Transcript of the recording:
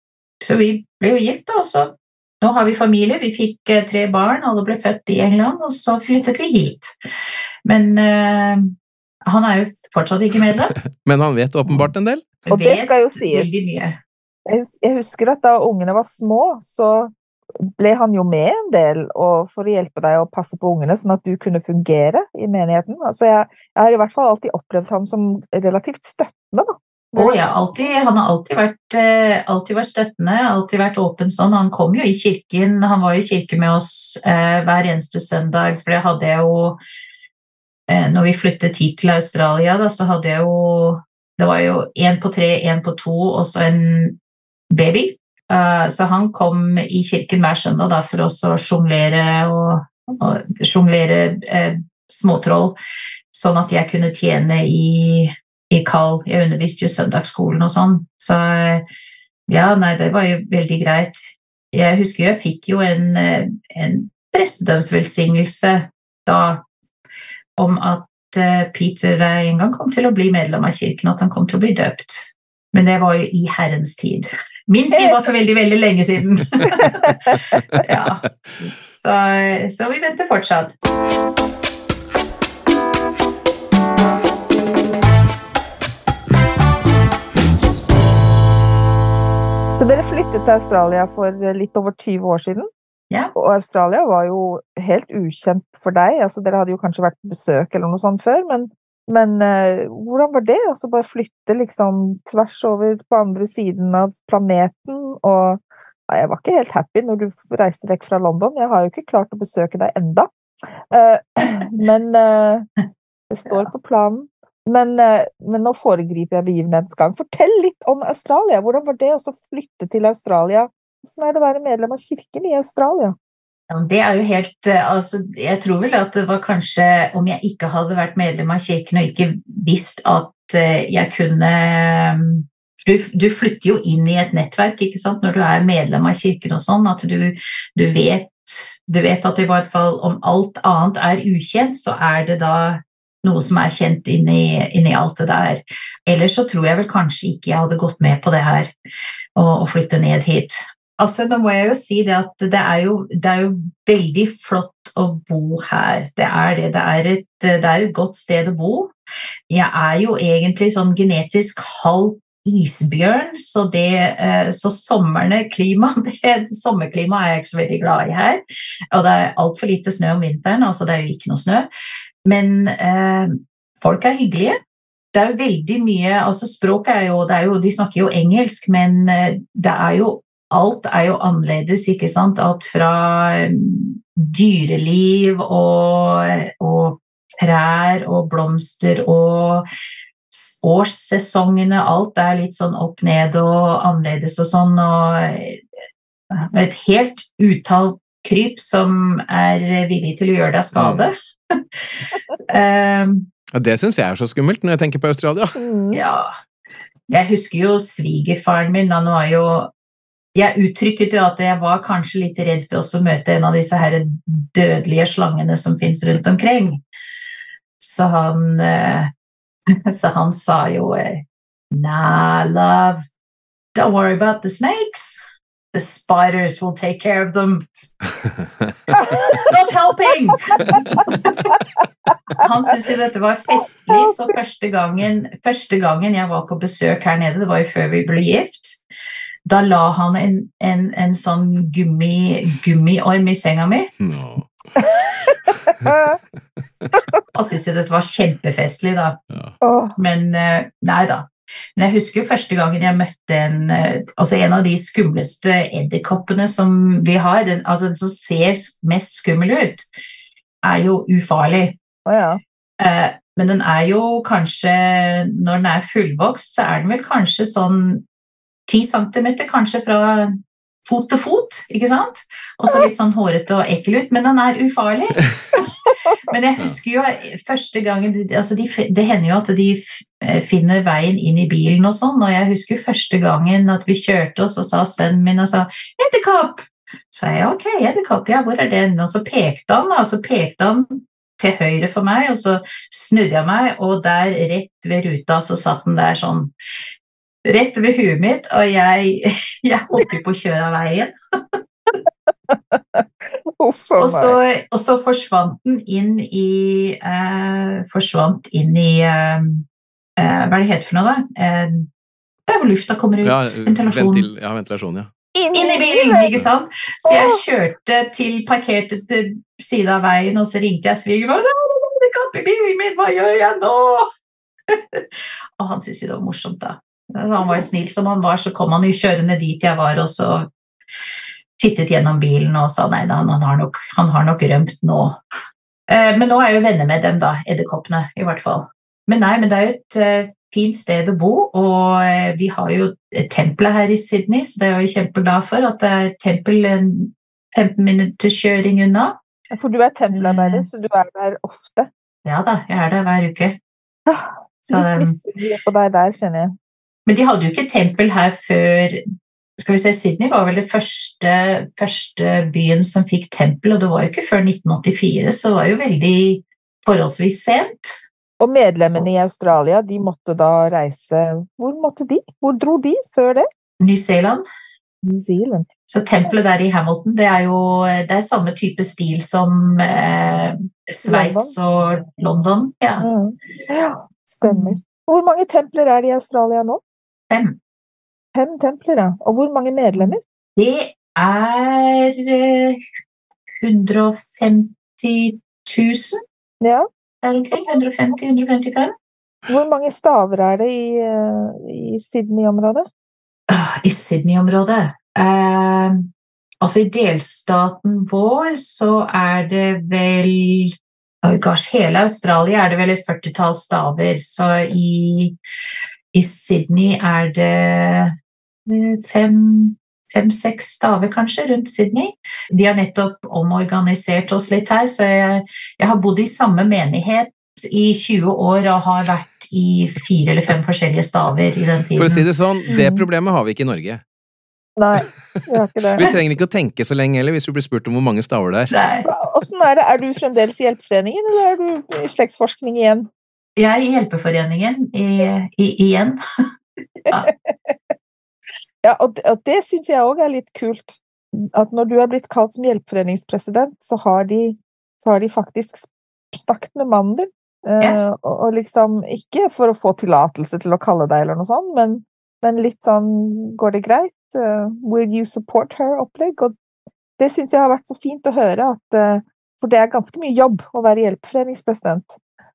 Så vi ble jo gift, da, og så nå har vi familie. Vi fikk tre barn, alle ble født i England, og så flyttet vi hit. Men uh, han er jo fortsatt ikke medlem. Men han vet åpenbart en del? Og det skal jo sies. Jeg husker at da ungene var små, så ble han jo med en del for å hjelpe deg å passe på ungene, sånn at du kunne fungere i menigheten. Altså jeg, jeg har i hvert fall alltid opplevd ham som relativt støttende. da. Oh, ja, alltid, han har alltid vært, eh, alltid vært, støttende, alltid vært åpen sånn. Han kom jo i kirken, han var jo i kirke med oss eh, hver eneste søndag, for det hadde jeg jo når vi flyttet hit til Australia, da, så hadde jeg jo Det var jo én på tre, én på to og så en baby. Eh, så han kom i kirken hver søndag da, for oss å sjonglere og, og sjonglere eh, småtroll, sånn at jeg kunne tjene i, i kall. Jeg underviste jo søndagsskolen og sånn. Så ja, nei, det var jo veldig greit. Jeg husker jeg fikk jo en, eh, en prestedømsvelsignelse da om at eh, Peter en gang kom til å bli medlem av kirken, at han kom til å bli døpt. Men det var jo i Herrens tid. Min tid var for veldig, veldig lenge siden. ja. så, så vi venter fortsatt. Så dere flyttet til Australia for litt over 20 år siden? Ja. Og Australia var jo helt ukjent for deg. altså Dere hadde jo kanskje vært på besøk eller noe sånt før, men, men uh, hvordan var det? Altså bare flytte liksom tvers over på andre siden av planeten og ja, Jeg var ikke helt happy når du reiste vekk fra London. Jeg har jo ikke klart å besøke deg enda. Uh, men uh, det står på planen. Men, men, nå foregriper jeg begivenhetens gang. Fortell litt om Australia. Hvordan var det å flytte til Australia hvordan er det å være medlem av kirken i Australia? Ja, det er jo helt altså, Jeg tror vel at det var kanskje om jeg ikke hadde vært medlem av kirken og ikke visst at eh, jeg kunne du, du, flytter jo inn i et nettverk ikke sant? når du er medlem av kirken og sånn, at du, du, vet, du vet at i hvert fall om alt annet er ukjent, så er det da noe som er kjent inni, inni alt det der. Ellers så tror jeg vel kanskje ikke jeg hadde gått med på det her, å flytte ned hit. Altså, nå må jeg jo si det at det er jo, det er jo veldig flott å bo her. Det er det. Det er, et, det er et godt sted å bo. Jeg er jo egentlig sånn genetisk halv isbjørn, så, det, eh, så sommerne klima, det, sommerklima er jeg ikke så veldig glad i her. Og det er altfor lite snø om vinteren, altså det er jo ikke noe snø. Men eh, folk er hyggelige. Det er jo veldig mye altså Språket er jo, er jo De snakker jo engelsk, men eh, det er jo alt er jo annerledes, ikke sant? Alt fra mm, dyreliv og, og trær og blomster og årssesongene, alt er litt sånn opp ned og annerledes og sånn, og et helt utall kryp som er villig til å gjøre deg skade. um, det syns jeg er så skummelt når jeg tenker på Australia. Ja. Jeg husker jo svigerfaren min, han var jo jeg uttrykket jo at jeg var kanskje litt redd for å møte en av disse her dødelige slangene som fins rundt omkring. Så han, eh, så han sa jo eh, Nah, love, don't worry about the snakes. The spiders will take care of them. Not helping! Han syntes jo dette var festlig, så første gangen, første gangen jeg var på besøk her nede, det var jo før vi ble gift, da la han en, en, en sånn gummi, gummiorm i senga mi. No. Han syntes jo dette var kjempefestlig, da. Ja. Men eh, nei da. Men jeg husker jo første gangen jeg møtte en, eh, altså en av de skumleste edderkoppene som vi har. Den, altså den som ser mest skummel ut, er jo ufarlig. Oh, ja. Eh, men den er jo kanskje Når den er fullvokst, så er den vel kanskje sånn ti centimeter kanskje fra fot til fot, ikke sant? Og så litt sånn hårete og ekkel ut, men den er ufarlig. Men jeg husker jo første gangen altså de, Det hender jo at de eh, finner veien inn i bilen og sånn, og jeg husker første gangen at vi kjørte, og så sa sønnen min og sa 'Edderkopp!' Så sa jeg ok, edderkopp, ja, hvor er den? Og så pekte han, og så pekte han til høyre for meg, og så snudde jeg meg, og der rett ved ruta så satt den der sånn rett ved huet mitt, og jeg, jeg holdt på å kjøre av veien. og, så, og, så, forsvant den inn i eh, Forsvant inn i eh, eh Hva er det heter for noe, da? Eh, der hvor lufta kommer ut. Ja, ventilasjon. Ventil, ja, ventilasjon, ja. Inn, i bilen, ikke sant? Så jeg kjørte til parkerte til siden av veien, og så ringte jeg svigermor. 'Det kapp i bilen min, hva gjør jeg nå?' og han syntes jo det var morsomt, da. Han var jo snill som han var, så kom han jo kjørende dit jeg var, og så tittet gjennom bilen og sa nei, han har nok, han har nok rømt nå. Eh, men nå er jeg jo venner med dem, da. Edderkoppene, i hvert fall. Men nei, men det er jo et eh, fint sted å bo, og eh, vi har jo et tempel her i Sydney, så det er jeg jo kjempeglad for at det er tempel 15 minutters kjøring unna. For du er tempelarbeider, så du er der ofte. Ja da, jeg er der hver uke. Ah, Litt misunnelig på deg der, kjenner jeg. Men de hadde jo ikke tempel her før skal vi se, Sydney var vel det første, første byen som fikk tempel, og det var jo ikke før 1984, så det var jo veldig forholdsvis sent. Og medlemmene i Australia, de måtte da reise Hvor måtte de? Hvor dro de før det? New Zealand. New Zealand. Så tempelet der i Hamilton, det er jo det er samme type stil som eh, Sveits og London. Ja. Mm. Ja, stemmer. Hvor mange templer er det i Australia nå? Fem. Fem templer, ja. Og hvor mange medlemmer? Det er eh, 150 000 Ja. der omkring. 150-155. Hvor mange staver er det i, eh, i Sydney-området? Ah, I Sydney-området eh, Altså, i delstaten vår så er det vel oh gosh, Hele Australia er det vel et førtitall staver, så i, i Sydney er det eh, fem fem-seks staver kanskje rundt Sydney. De har nettopp omorganisert oss litt her, så jeg, jeg har bodd i samme menighet i 20 år og har vært i fire eller fem forskjellige staver i den tiden. For å si det sånn, det Mm. problemet har vi ikke i Norge. Nei, vi har ikke det. Vi trenger ikke å tenke så lenge heller hvis vi blir spurt om hvor mange staver det er. Nei, Åssen er det? Er du fremdeles i Hjelpeforeningen, eller er du i slektsforskning igjen? Jeg er i Hjelpeforeningen i, i, igjen. Ja, og det, og det syns jeg òg er litt kult. At når du er blitt kalt som hjelpeforeningspresident, så har de, så har de faktisk snakket med mannen din. Eh, Ja. og, og liksom ikke for å få tillatelse til å kalle deg eller noe sånt, men, men litt sånn Går det greit? Eh, will you support her-opplegg? Og det syns jeg har vært så fint å høre, at, eh, for det er ganske mye jobb å være hjelpeforeningspresident.